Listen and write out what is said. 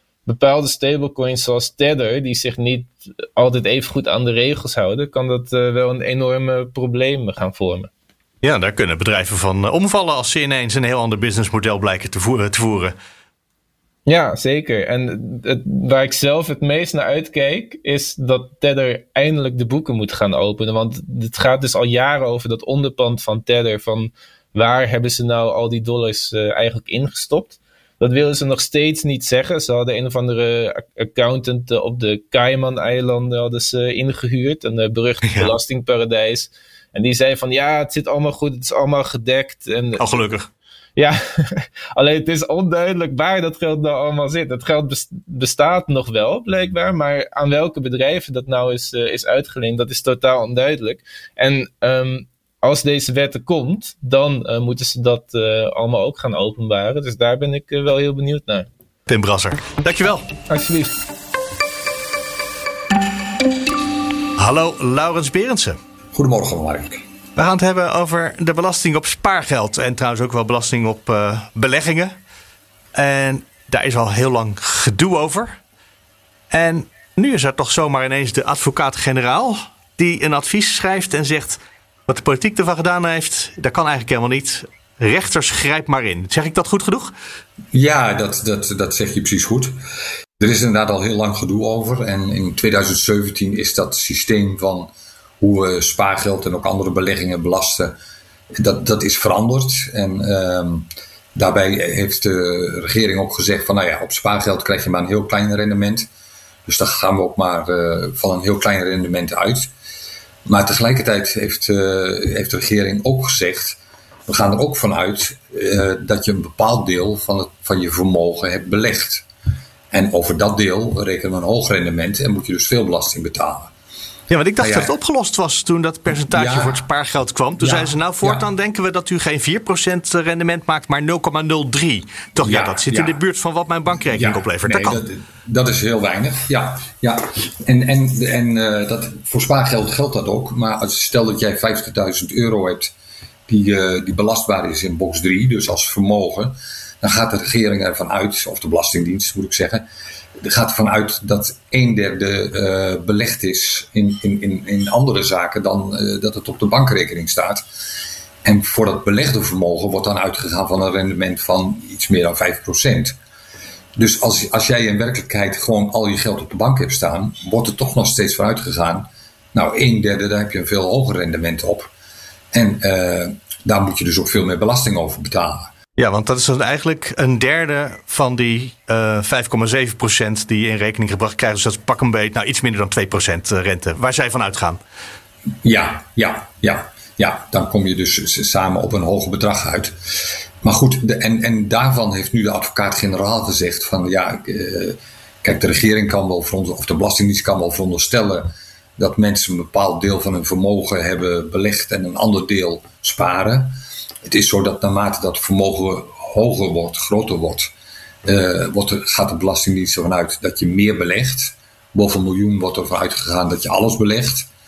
bepaalde stablecoins zoals Tether, die zich niet altijd even goed aan de regels houden, kan dat uh, wel een enorme probleem gaan vormen. Ja, daar kunnen bedrijven van omvallen als ze ineens een heel ander businessmodel blijken te voeren. Te voeren. Ja, zeker. En het, waar ik zelf het meest naar uitkijk, is dat Tether eindelijk de boeken moet gaan openen. Want het gaat dus al jaren over dat onderpand van Tether. Van waar hebben ze nou al die dollars uh, eigenlijk ingestopt? Dat willen ze nog steeds niet zeggen. Ze hadden een of andere accountant op de Cayman-eilanden hadden ze ingehuurd. Een uh, berucht belastingparadijs. En die zei van ja, het zit allemaal goed, het is allemaal gedekt. En, al gelukkig. Ja, alleen het is onduidelijk waar dat geld nou allemaal zit. Het geld bestaat nog wel, blijkbaar, maar aan welke bedrijven dat nou is, uh, is uitgeleend, dat is totaal onduidelijk. En um, als deze wet er komt, dan uh, moeten ze dat uh, allemaal ook gaan openbaren. Dus daar ben ik wel heel benieuwd naar. Tim Brasser, dankjewel. Alsjeblieft. Hallo, Laurens Berendsen. Goedemorgen, Mark. We gaan het hebben over de belasting op spaargeld. En trouwens ook wel belasting op uh, beleggingen. En daar is al heel lang gedoe over. En nu is er toch zomaar ineens de advocaat-generaal. die een advies schrijft en zegt. Wat de politiek ervan gedaan heeft. dat kan eigenlijk helemaal niet. Rechters, grijp maar in. Zeg ik dat goed genoeg? Ja, dat, dat, dat zeg je precies goed. Er is inderdaad al heel lang gedoe over. En in 2017 is dat systeem van hoe we spaargeld en ook andere beleggingen belasten, dat, dat is veranderd. En um, daarbij heeft de regering ook gezegd van nou ja, op spaargeld krijg je maar een heel klein rendement. Dus daar gaan we ook maar uh, van een heel klein rendement uit. Maar tegelijkertijd heeft, uh, heeft de regering ook gezegd, we gaan er ook vanuit uh, dat je een bepaald deel van, het, van je vermogen hebt belegd. En over dat deel rekenen we een hoog rendement en moet je dus veel belasting betalen. Ja, want ik dacht dat het opgelost was toen dat percentage voor het spaargeld kwam. Toen zeiden ze nou voortaan denken we dat u geen 4% rendement maakt, maar 0,03. Toch ja, dat zit in de buurt van wat mijn bankrekening oplevert. Nee, dat kan. Dat, dat, is heel weinig. Ja, ja. En, en, en uh, dat, voor spaargeld geldt dat ook. Maar als, stel dat jij 50.000 euro hebt die, uh, die belastbaar is in box 3, dus als vermogen. Dan gaat de regering ervan uit, of de Belastingdienst moet ik zeggen, er gaat ervan uit dat een derde uh, belegd is in, in, in, andere zaken dan uh, dat het op de bankrekening staat. En voor dat belegde vermogen wordt dan uitgegaan van een rendement van iets meer dan 5%. Dus als, als jij in werkelijkheid gewoon al je geld op de bank hebt staan, wordt er toch nog steeds vanuit gegaan. Nou, een derde, daar heb je een veel hoger rendement op. En uh, daar moet je dus ook veel meer belasting over betalen. Ja, want dat is dan eigenlijk een derde van die uh, eh, 5,7% die in rekening gebracht krijgt. Dus dat is pak een beetje, nou iets minder dan 2% eh, rente, waar zij van uitgaan. Ja, ja, ja. Ja, dan kom je dus samen op een hoger bedrag uit. Maar goed, de, en, en daarvan heeft nu de advocaat-generaal gezegd van ja, uh, kijk, de regering kan wel of de Belastingdienst kan wel veronderstellen dat mensen een bepaald deel van hun vermogen hebben belegd en een ander deel sparen. Het is zo dat naarmate dat vermogen hoger wordt, groter wordt, uh, wordt gaat de Belastingdienst ervan uit dat je meer belegt. Boven een miljoen wordt er vanuit gegaan dat je alles belegt.